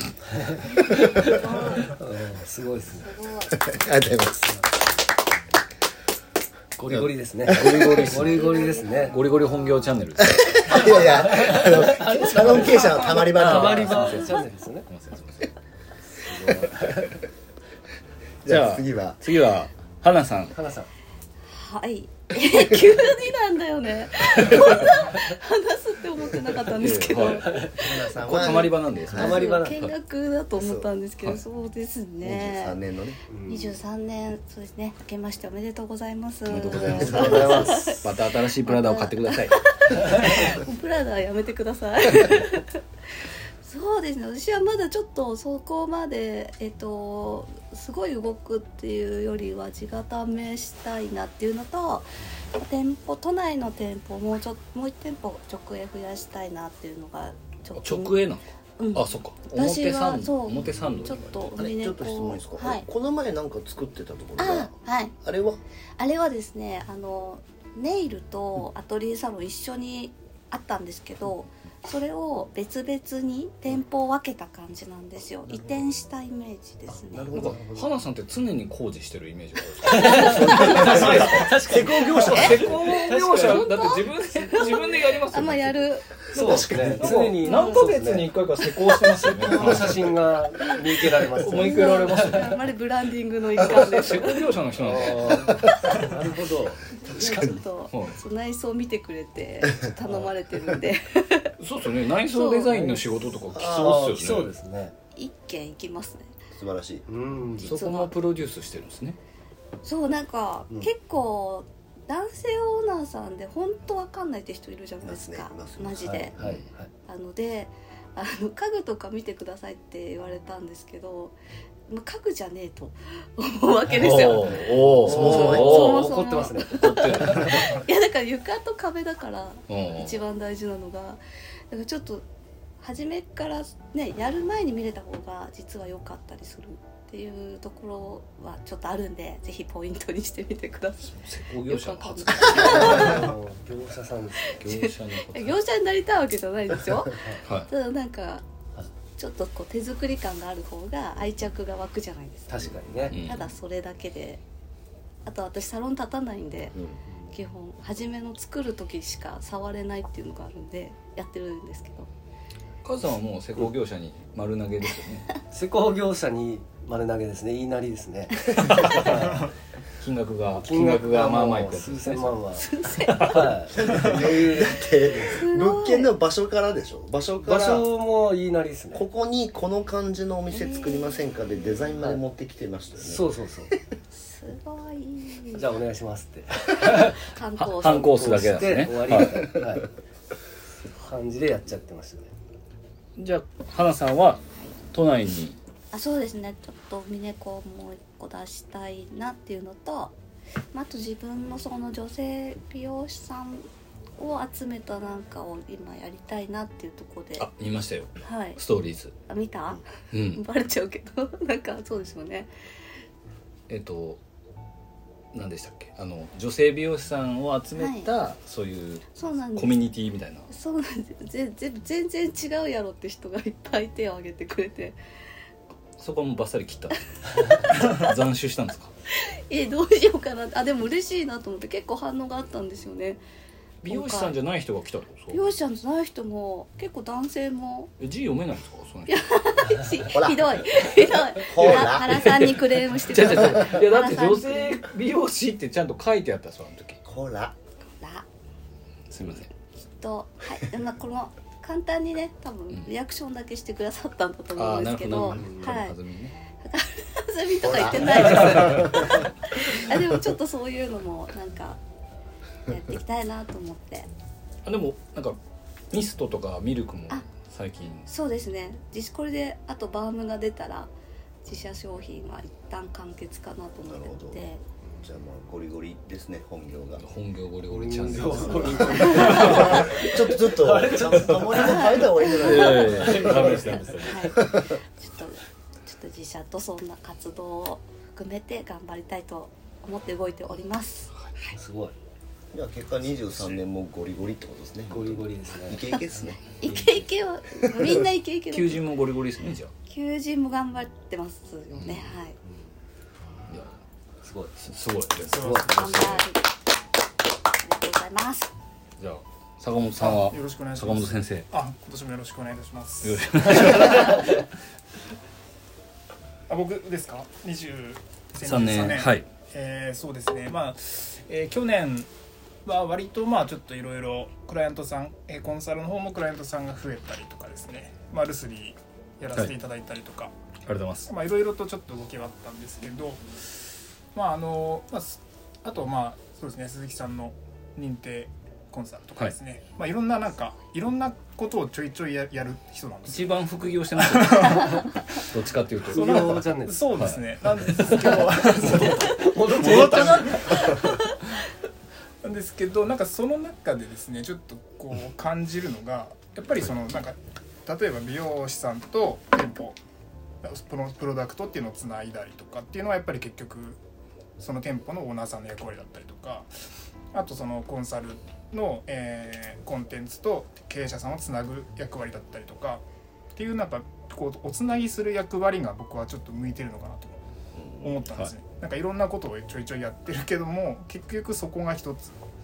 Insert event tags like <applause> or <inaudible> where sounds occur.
すごいですね。ありがとうございます。ゴリゴリですね。ゴリゴリ。ゴリゴリですね。ゴリゴリ本業チャンネルですいやいや、あの、サロン経営者のたまり場なたんでまり場。チャンネルですよね。すいませんすいませんじじゃゃああ次は、次は花さん花さん。はい。 <laughs> え急になんだよね。こんな話すって思ってなかったんですけど。皆さんこれはたまり場なんではそいうまり場な見学だと思ったんですけど、そうです23ね。年のね二十三年、そうですね。明けましておめでとうございます。おおめでとうございますありがとうございますまた新しいプラダを買ってくださいプラダやめてください。そうですね。私はまだちょっとそこまでえっとすごい動くっていうよりは地固めしたいなっていうのと、店舗都内の店舗もうちょもう一店舗直営増やしたいなっていうのが直営なうんのあそっか私表は参そう道表参道ちょっとあれちょっと質問いいですか、はい。この前なんか作ってたところあがはい。あれはあれはですねあのネイルとアトリエサロン一緒にあったんですけどそれを別々に店舗を分けた感じなんですよ移転したイメージですねなるほなんか <laughs> ど花さんって常に工事してるイメージがある <laughs> 施工業者施工業者だって自分で自分でやりますあよんまやるそうですね常に何ヶ月に1回か施工してますよねこの写真が見受けられます思い受けられますよねあんまりブランディングの一環で施工業者の人なんでなるほどちょっとはいそう内装見てくれて頼まれてるんでそうっすよね内装デザインの仕事とか来そうっすあよーそうねですね一軒行きますね素晴らしいうんそこもプロデュースしてるんですねそうなんか、うん結構男性オーナーさんで本当わかんないって人いるじゃないですかいますねいマまジで、はいはいなのであの家具とか見てくださいって言われたんですけど、まあ、家具じゃねえと思うわけですよおおそもそもねそもおーそも怒ってますね <laughs> いやだから床と壁だからうん一番大事なのがだからちょっと初めからねやる前に見れた方が実は良かったりするっていうところはちょっとあるんでぜひポイントにしてみてくださ施工業者の発言もう業者さんです業者の発い言 <laughs> 業者になりたいわけじゃないですよはいただなんかちょっとこう手作り感がある方が愛着が湧くじゃないですか確かにねうんただそれだけであと私サロン立たないんでうん基本初めの作る時しか触れないっていうのがあるんでやってるんですけどカズさんはもう施工業者に丸投げですよね施工業者に丸投げですね言いなりで <laughs> すね金額が金額がまあまあいくやつ数ですね千万ははい余裕です物ごい件の場所からでしょ場所か場ら所も言いなりですねここにこの感じのお店作りませんかでデザインまで持ってきてましたよねそうそうそうすごいじゃあお願いしますって観は <laughs> 光さ半んコースだけなんしてです終ねわりみたいなはい感じでやっちゃってましたねじゃあ花さんは都内にあそうですねちょっとミネコもう一個出したいなっていうのと、まあ、あと自分のその女性美容師さんを集めたなんかを今やりたいなっていうところであ見ましたよはいストーリーズあ見た、うんバレちゃうけど <laughs> なんかそうですよねえっと何でしたっけあの女性美容師さんを集めた、そういうそうなんですコミュニティみたいなそうなんですぜぜ全然違うやろって人がいっぱい手を挙げてくれてそこはもうバッサリ切ったんです <laughs> か斬首したんですかえどうしようかなあでも嬉しいなと思って結構反応があったんですよね美容師さんじゃない人が来たってこと美容師さんじゃない人も結構男 <laughs> 性もえ字読めないんですかその人ひひらどいひどいほらは原さんにクレームしてく違だう違さ違いうういやだって原さんに女性美容師ってちゃんと書いてあったその時こららすいませんきっとはいまあこの簡単にね多分リアクションだけしてくださったんだと思うんですけどあーはないるほどなるほど弾みね遊びとか言ってないです。あでもちょっとそういうのもなんかやっていきたいなと思って。あでもなんかミストとかミルクもあ最近そうですね。実これであとバームが出たら自社商品は一旦完結かなと思なるほってどて。じゃあもうゴリゴリですね本業 <laughs> が本業ゴリゴリチャンネルそうそうちょっとちょっと <laughs> あれちょっともりも変えた方がいいんじゃないいかやいやいやダメですダメですはい。ちょっとちょっと自社とそんな活動を含めて頑張りたいと思って動いております。すごいじゃあ結果23年もゴリゴリってことですねゴリゴリですねイケイケですねイケイケはみんなイケイケだ。求人もゴリゴリですねじゃ求人も頑張ってますよね。はい。あいやすごいすすごいですすごい頑張る。ありがとうございます。じゃあ坂本さんはよろしくお願いし坂ま本す。先生よあ、今年もよろしくお願いいたします。ろしく <laughs> あ、僕ですか？二十3年はいえーそうですねまあ、えー去年は割とまあちょっといろいろクライアントさん、えーコンサルの方もクライアントさんが増えたりとかですね、まあ、留守にやらせていただいたりとか、がとうございますまあいろいろとちょっと動きはあったんですけどまああの、まあ、すあとまあそうですね鈴木さんの認定コンサルとかですね、い、まあいろんななんかいろんなことをちょいちょいややる人なんですよ一番副業してますよどっちかっていうとそう無料チャンネルそうですね、なんですけど戻っ戻ったななんですけどなんかその中でですねちょっとこう感じるのがやっぱりそのなんか例えば美容師さんと店舗プロプロダクトっていうのをつないだりとかっていうのはやっぱり結局その店舗のオーナーさんの役割だったりとかあとそのコンサルの、えーコンテンツと経営者さんをつなぐ役割だったりとかっていうなんかこうおつなぎする役割が僕はちょっと向いてるのかなと思ったんですね、なんかいろんなことをちょいちょいやってるけども結局そこが一つ